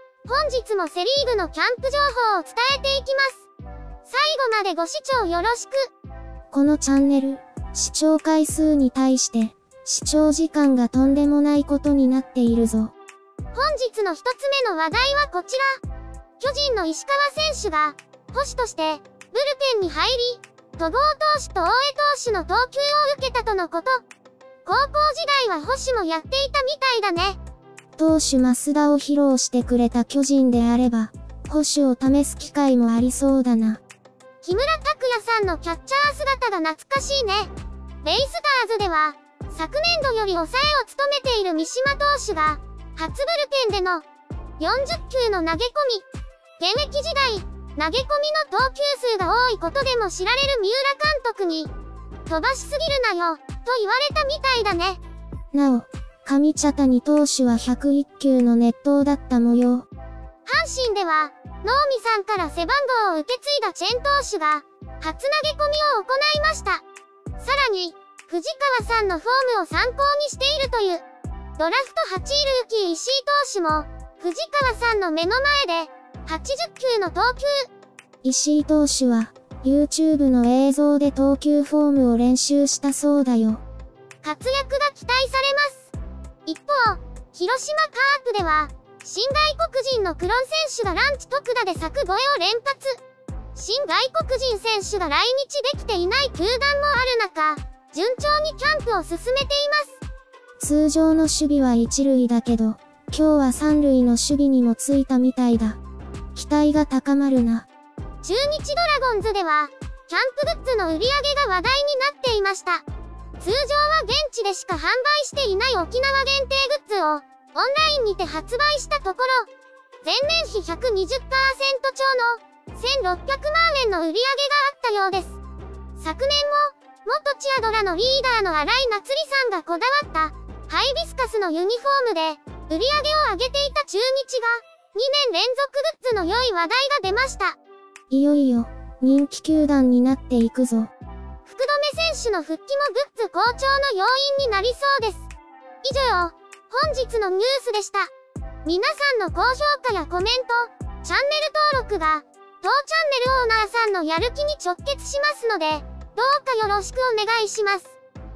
本日もセリーグのキャンプ情報を伝えていきます。最後までご視聴よろしく。このチャンネル、視聴回数に対して、視聴時間がとんでもないことになっているぞ。本日の一つ目の話題はこちら。巨人の石川選手が、捕手として、ブルペンに入り、戸郷投手と大江投手の投球を受けたとのこと。高校時代は星もやっていたみたいだね。投手増田を披露してくれた巨人であれば、保守を試す機会もありそうだな。木村拓哉さんのキャッチャー姿が懐かしいね。ベイスターズでは、昨年度より抑えを務めている三島投手が、初ブルペンでの40球の投げ込み。現役時代、投げ込みの投球数が多いことでも知られる三浦監督に、飛ばしすぎるなよ。と言われたみたいだね。なお、上茶谷投手は101球の熱投だった模様。阪神では、能見さんから背番号を受け継いだチェン投手が、初投げ込みを行いました。さらに、藤川さんのフォームを参考にしているという、ドラフト8位ルーキー石井投手も、藤川さんの目の前で、80球の投球。石井投手は、YouTube の映像で投球フォームを練習したそうだよ。活躍が期待されます。一方、広島カープでは、新外国人のクロン選手がランチ特打で柵越えを連発。新外国人選手が来日できていない球団もある中、順調にキャンプを進めています。通常の守備は一塁だけど、今日は三塁の守備にもついたみたいだ。期待が高まるな。中日ドラゴンズでは、キャンプグッズの売り上げが話題になっていました。通常は現地でしか販売していない沖縄限定グッズを、オンラインにて発売したところ、前年比120%超の1600万円の売り上げがあったようです。昨年も、元チアドラのリーダーの新井夏里さんがこだわったハイビスカスのユニフォームで売り上げを上げていた中日が2年連続グッズの良い話題が出ました。いよいよ、人気球団になっていくぞ。福留選手の復帰もグッズ好調の要因になりそうです。以上、本日のニュースでした。皆さんの高評価やコメント、チャンネル登録が、当チャンネルオーナーさんのやる気に直結しますので、どうかよろしくお願いします。